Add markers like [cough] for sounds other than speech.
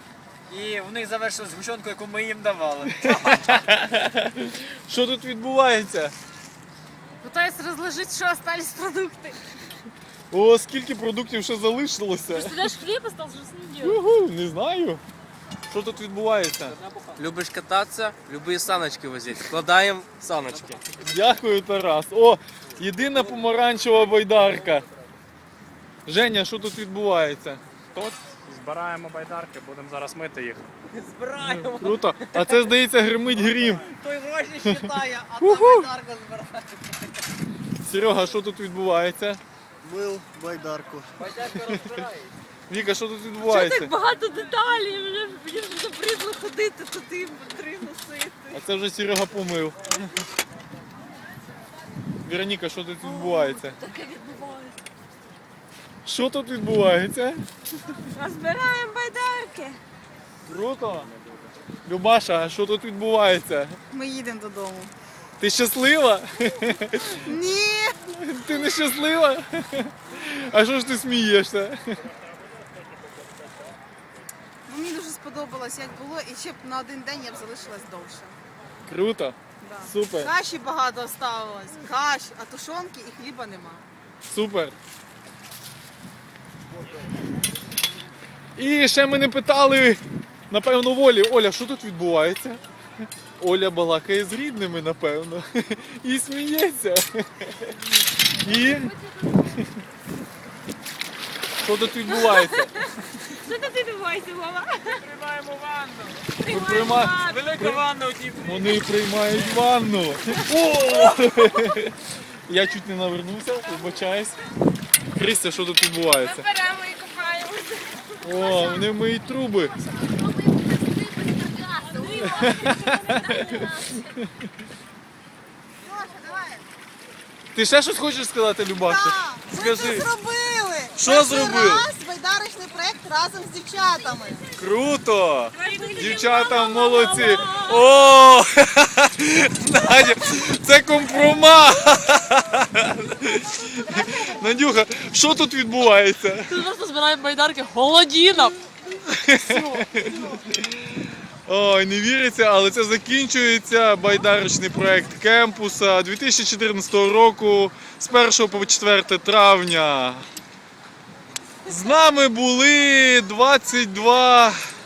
І в них завершили згущенку, яку ми їм давали. Що тут відбувається? Пытаюсь разложить, що остались продукти. О, скільки продуктів ще залишилося? Ти хлеб хліб, же с неделю. Не знаю. Що тут відбувається? Любиш кататися, люби саночки возити. Складаємо саночки. Дякую, Тарас. О, єдина помаранчева байдарка. Женя, що тут відбувається? Тут збираємо байдарки, будемо зараз мити їх. Збираємо. Круто. А це, здається, гримить грім. Той гроші считає, а та байдарка збирає. Серега, що тут відбувається? Мил байдарку. Байдарка розбирає. Віка, що тут відбувається? Так багато деталей, мені, мені вже набридло ходити туди, три носити. А це вже Серега помив. Вероніка, що тут відбувається? Таке відбувається. Що тут відбувається? Розбираємо байдарки. Круто. Любаша, а що тут відбувається? Ми їдемо додому. Ти щаслива? Ні! Ти не щаслива? А що ж ти смієшся? Бо мені дуже сподобалось, як було, і ще б на один день я б залишилась довше. Круто. Да. Супер. Каші багато оставилось. Каш, а тушонки і хліба нема. Супер. І ще мене питали, напевно, Волі, Оля, що тут відбувається? Оля балакає з рідними, напевно. І сміється. І. Що тут відбувається? Що ти відбувається, мама? Приймаємо ванну. Прийма... Велика ванна у тій Вони приймають ванну. О! Я чуть не навернувся, вибачаюсь. Христя, що тут відбувається? Беремо і купаємося. О, вони миють труби. Ти ще щось хочеш сказати, Любаша? Ми Скажи. це зробили. Що Перший зробили? раз байдарочний проект разом з дівчатами. Круто! Дівчата молодці! О! [laughs] Надя, це компромат! Надюха, що тут відбувається? Тут просто збираємо байдарки холодіна. Ой, не віриться, але це закінчується байдарочний проект кемпуса 2014 року з 1 по 4 травня. З нами були 22